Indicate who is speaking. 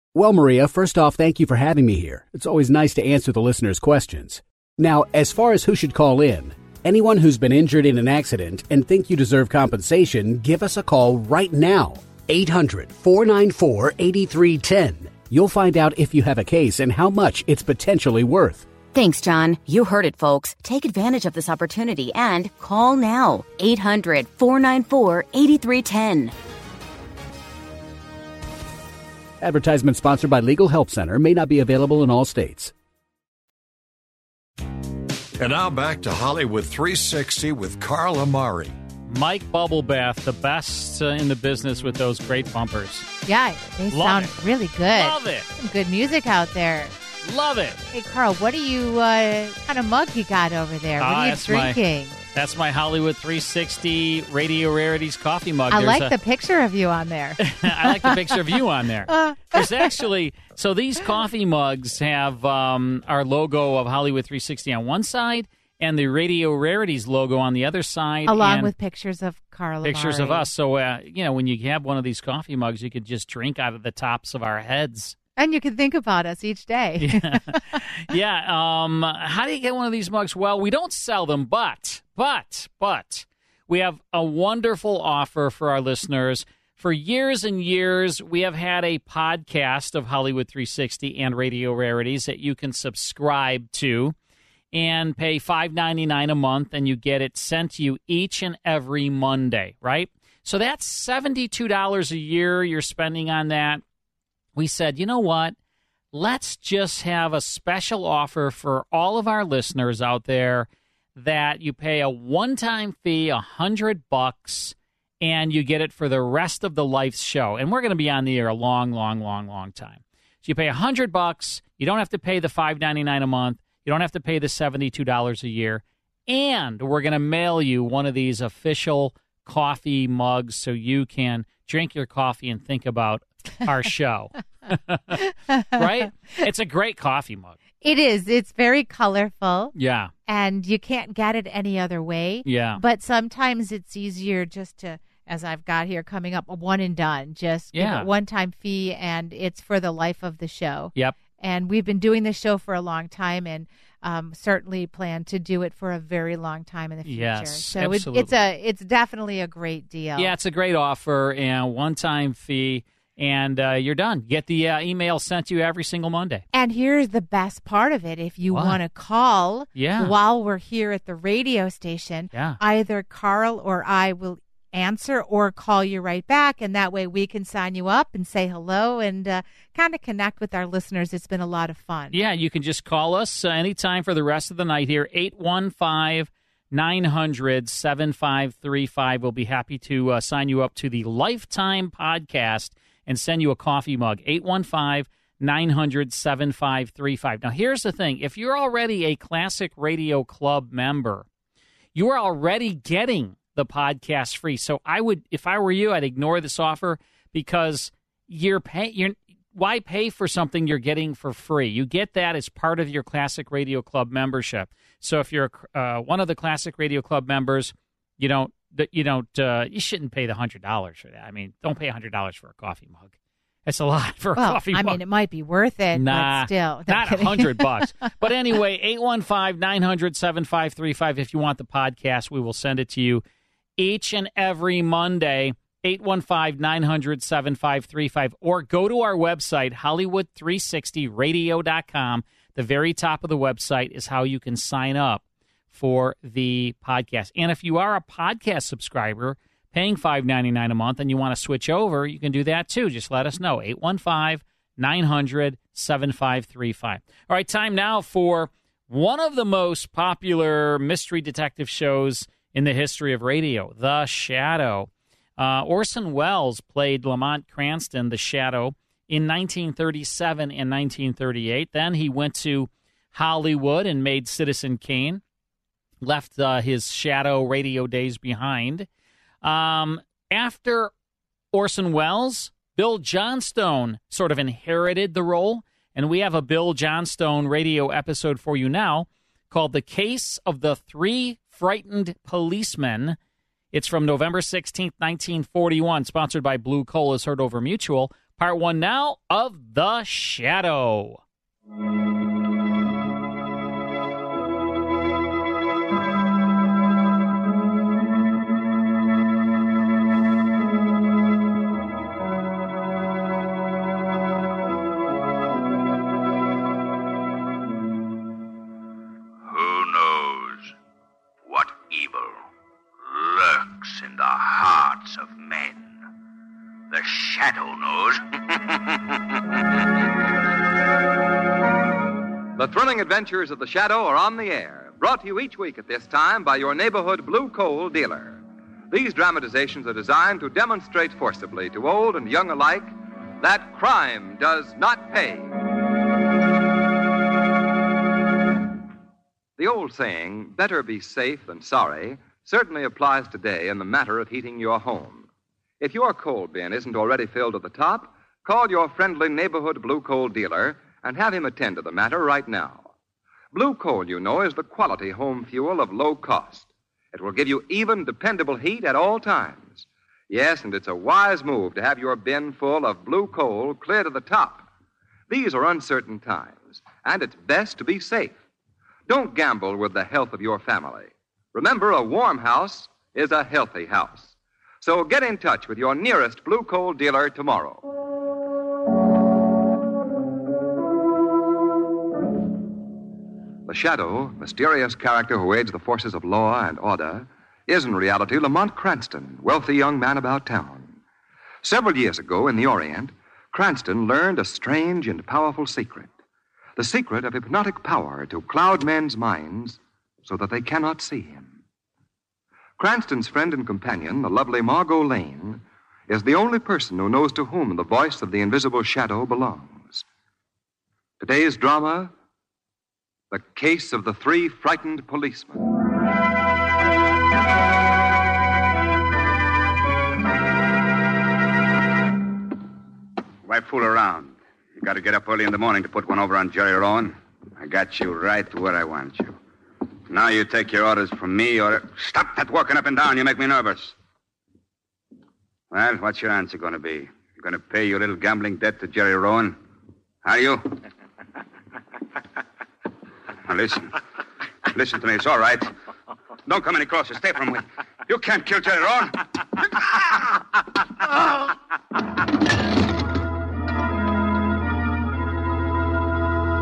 Speaker 1: Well, Maria, first off, thank you for having me here. It's always nice to answer the listeners' questions. Now, as far as who should call in, anyone who's been injured in an accident and think you deserve compensation, give us a call right now. 800 494 8310. You'll find out if you have a case and how much it's potentially worth.
Speaker 2: Thanks, John. You heard it, folks. Take advantage of this opportunity and call now 800 494 8310.
Speaker 1: Advertisement sponsored by Legal Help Center may not be available in all states.
Speaker 3: And now back to Hollywood 360 with Carl Amari.
Speaker 4: Mike Bubblebath, the best uh, in the business with those great bumpers.
Speaker 5: Yeah, they
Speaker 4: Love
Speaker 5: sound really good.
Speaker 4: Love it.
Speaker 5: Some good music out there.
Speaker 4: Love it.
Speaker 5: Hey, Carl, what do you uh, kind of mug you got over there? What
Speaker 4: Ah,
Speaker 5: are you
Speaker 4: that's my-
Speaker 5: drinking?
Speaker 4: that's my Hollywood 360 Radio Rarities coffee mug.
Speaker 5: I
Speaker 4: There's
Speaker 5: like
Speaker 4: a-
Speaker 5: the picture of you on there.
Speaker 4: I like the picture of you on there.
Speaker 5: Uh.
Speaker 4: There's actually so these coffee mugs have um, our logo of Hollywood 360 on one side and the Radio Rarities logo on the other side,
Speaker 5: Along
Speaker 4: and
Speaker 5: with pictures of Carl.
Speaker 4: pictures of
Speaker 5: Amari.
Speaker 4: us. So uh, you know, when you have one of these coffee mugs, you could just drink out of the tops of our heads.
Speaker 5: And you can think about us each day.
Speaker 4: yeah. Um, how do you get one of these mugs? Well, we don't sell them, but, but, but we have a wonderful offer for our listeners. For years and years, we have had a podcast of Hollywood 360 and Radio Rarities that you can subscribe to and pay $5.99 a month, and you get it sent to you each and every Monday, right? So that's $72 a year you're spending on that. We said, you know what? let's just have a special offer for all of our listeners out there that you pay a one-time fee, a hundred bucks, and you get it for the rest of the life's show. And we're going to be on the air a long, long, long, long time. So you pay a hundred bucks. You don't have to pay the five ninety-nine a month. You don't have to pay the seventy-two dollars a year. And we're going to mail you one of these official coffee mugs so you can drink your coffee and think about our show. right? It's a great coffee mug.
Speaker 5: It is. It's very colorful.
Speaker 4: Yeah.
Speaker 5: And you can't get it any other way.
Speaker 4: Yeah.
Speaker 5: But sometimes it's easier just to, as I've got here coming up, a one and done. Just give
Speaker 4: Yeah.
Speaker 5: it one time fee, and it's for the life of the show.
Speaker 4: Yep.
Speaker 5: And we've been doing this show for a long time, and um, certainly plan to do it for a very long time in the future.
Speaker 4: Yes,
Speaker 5: so it, it's
Speaker 4: absolutely.
Speaker 5: a, it's definitely a great deal.
Speaker 4: Yeah, it's a great offer and one time fee, and uh, you're done. Get the uh, email sent to you every single Monday.
Speaker 5: And here's the best part of it. If you
Speaker 4: What?
Speaker 5: want to call
Speaker 4: Yeah.
Speaker 5: while we're here at the radio station,
Speaker 4: Yeah.
Speaker 5: either Carl or I will answer or call you right back. And that way we can sign you up and say hello and uh, kind of connect with our listeners. It's been a lot of fun.
Speaker 4: Yeah, you can just call us uh, anytime for the rest of the night here. 815 900 7535. We'll be happy to uh, sign you up to the Lifetime Podcast and send you a coffee mug. 815 900 7535. Now, here's the thing if you're already a Classic Radio Club member, you are already getting the podcast free. So I would, if I were you, I'd ignore this offer because you're pay, you're why pay for something you're getting for free? You get that as part of your Classic Radio Club membership. So if you're uh, one of the Classic Radio Club members, you don't that you don't uh, you shouldn't pay the hundred dollars for that. I mean, don't pay hundred dollars for a coffee mug. That's a lot for a
Speaker 5: well,
Speaker 4: coffee.
Speaker 5: I
Speaker 4: mug.
Speaker 5: mean, it might be worth it,
Speaker 4: Nah,
Speaker 5: but still. No,
Speaker 4: not a
Speaker 5: kidding.
Speaker 4: hundred bucks. But anyway, 815-900-7535. If you want the podcast, we will send it to you each and every Monday. 815-900-7535 or go to our website hollywood360radio.com. The very top of the website is how you can sign up for the podcast. And if you are a podcast subscriber paying $5.99 a month and you want to switch over, you can do that too. Just let us know 815 900 7535. All right, time now for one of the most popular mystery detective shows in the history of radio The Shadow. Uh, Orson Welles played Lamont Cranston, The Shadow, in 1937 and 1938. Then he went to Hollywood and made Citizen Kane left uh, his shadow radio days behind. Um, after Orson Welles, Bill Johnstone sort of inherited the role, and we have a Bill Johnstone radio episode for you now called The Case of the Three Frightened Policemen. It's from November 16th, 1941, sponsored by Blue Coal is heard over Mutual. Part one now of The Shadow.
Speaker 6: Who knows what evil lurks in the hearts of men? The shadow knows.
Speaker 7: The thrilling adventures of the Shadow are on the air, brought to you each week at this time by your neighborhood blue coal dealer. These dramatizations are designed to demonstrate forcibly to old and young alike that crime does not pay. The old saying, better be safe than sorry, certainly applies today in the matter of heating your home. If your coal bin isn't already filled to the top, call your friendly neighborhood blue coal dealer and have him attend to the matter right now. Blue coal, you know, is the quality home fuel of low cost. It will give you even, dependable heat at all times. Yes, and it's a wise move to have your bin full of blue coal clear to the top. These are uncertain times, and it's best to be safe. Don't gamble with the health of your family. Remember, a warm house is a healthy house. So get in touch with your nearest blue coal dealer tomorrow. The shadow, mysterious character who aids the forces of law and order, is in reality Lamont Cranston, wealthy young man about town. Several years ago in the Orient, Cranston learned a strange and powerful secret the secret of hypnotic power to cloud men's minds so that they cannot see him. Cranston's friend and companion, the lovely Margot Lane, is the only person who knows to whom the voice of the invisible shadow belongs. Today's drama The Case of the Three Frightened Policemen.
Speaker 8: Why fool around? You got to get up early in the morning to put one over on Jerry Rowan. I got you right where I want you. Now you take your orders from me or. Stop that walking up and down. You make me nervous. Well, what's your answer going to be? You're going to pay your little gambling debt to Jerry Rowan? Are you? now listen. Listen to me. It's all right. Don't come any closer. Stay from me. You can't kill Jerry Rowan.